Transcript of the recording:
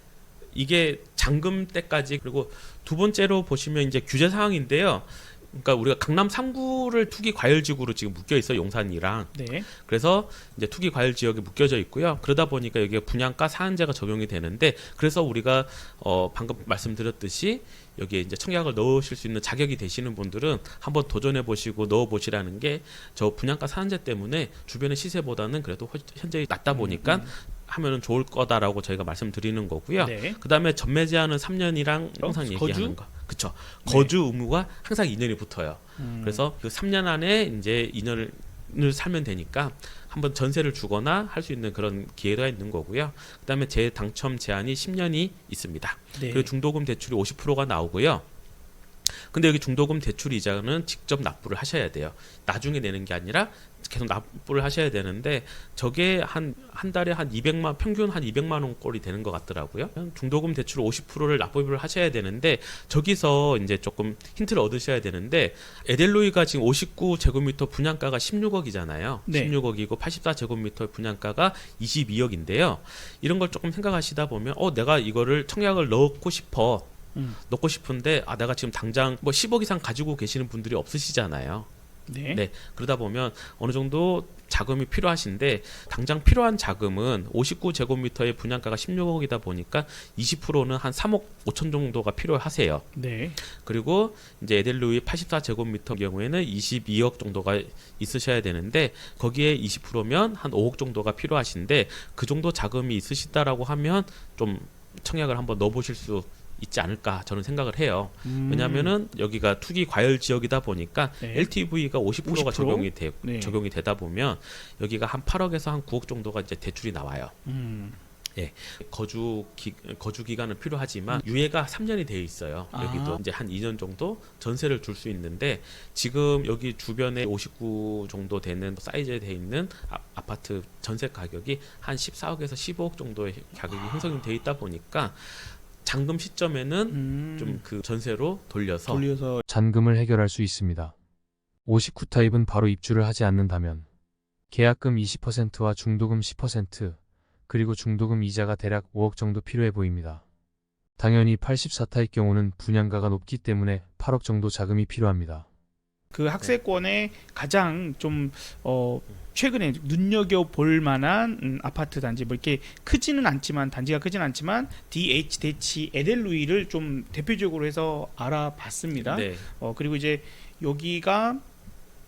이게 잔금 때까지 그리고 두 번째로 보시면 이제 규제 사항인데요. 그러니까 우리가 강남 3구를 투기 과열 지구로 지금 묶여 있어 요 용산이랑 네. 그래서 이제 투기 과열 지역에 묶여져 있고요. 그러다 보니까 여기에 분양가 사안제가 적용이 되는데 그래서 우리가 어 방금 말씀드렸듯이 여기에 이제 청약을 넣으실 수 있는 자격이 되시는 분들은 한번 도전해 보시고 넣어 보시라는 게 저 분양가 상한제 때문에 주변의 시세보다는 그래도 훨- 현재 낮다 보니까 하면은 좋을 거다라고 저희가 말씀드리는 거고요. 네. 그다음에 전매 제한은 3년이랑 어? 항상 거주? 얘기하는 거. 그쵸 네. 거주 의무가 항상 2년이 붙어요. 음. 그래서 그 3년 안에 이제 2년을 살면 되니까 한번 전세를 주거나 할 수 있는 그런 기회가 있는 거고요. 그다음에 재 당첨 제한이 10년이 있습니다. 네. 그리고 중도금 대출이 50%가 나오고요. 근데 여기 중도금 대출 이자는 직접 납부를 하셔야 돼요. 나중에 내는 게 아니라 계속 납부를 하셔야 되는데 저게 한 한 달에 한 200만 평균 한 200만 원 꼴이 되는 것 같더라고요. 중도금 대출 50%를 납부를 하셔야 되는데 저기서 이제 조금 힌트를 얻으셔야 되는데 에델로이가 지금 59 제곱미터 분양가가 16억이잖아요. 네. 16억이고 84 제곱미터 분양가가 22억인데요. 이런 걸 조금 생각하시다 보면 어 내가 이거를 청약을 넣고 싶어. 음. 넣고 싶은데 아 내가 지금 당장 뭐 10억 이상 가지고 계시는 분들이 없으시잖아요. 네. 네. 그러다 보면 어느 정도 자금이 필요하신데 당장 필요한 자금은 59제곱미터의 분양가가 16억이다 보니까 20%는 한 3억 5천 정도가 필요하세요. 네. 그리고 이제 에델루이 84제곱미터 경우에는 22억 정도가 있으셔야 되는데 거기에 20%면 한 5억 정도가 필요하신데 그 정도 자금이 있으시다라고 하면 좀 청약을 한번 넣어보실 수 있지 않을까 저는 생각을 해요. 음. 왜냐하면은 여기가 투기 과열 지역이다 보니까 네. LTV가 50%가 50%? 적용이 돼 네. 적용이 되다 보면 여기가 한 8억에서 한 9억 정도가 이제 대출이 나와요. 음. 거주 기, 거주 기간은 필요하지만 유예가 3년이 되어 있어요. 아. 여기도 이제 한 2년 정도 전세를 줄 수 있는데 지금 여기 주변에 59 정도 되는 사이즈에 돼 있는 아, 아파트 전세 가격이 한 14억에서 15억 정도의 가격이 형성이 돼 있다 보니까 잔금 시점에는 음. 좀 그 전세로 돌려서 돌려서 잔금을 해결할 수 있습니다. 59 타입은 바로 입주를 하지 않는다면 계약금 20%와 중도금 10% 그리고 중도금 이자가 대략 5억 정도 필요해 보입니다. 당연히 84 타입 경우는 분양가가 높기 때문에 8억 정도 자금이 필요합니다. 그 학세권에 가장 좀 어, 최근에 눈여겨 볼 만한 음, 아파트 단지 뭐 이렇게 크지는 않지만 단지가 크지는 않지만 DH 대치 에델루이를 좀 대표적으로 해서 알아봤습니다. 네. 어, 그리고 이제 여기가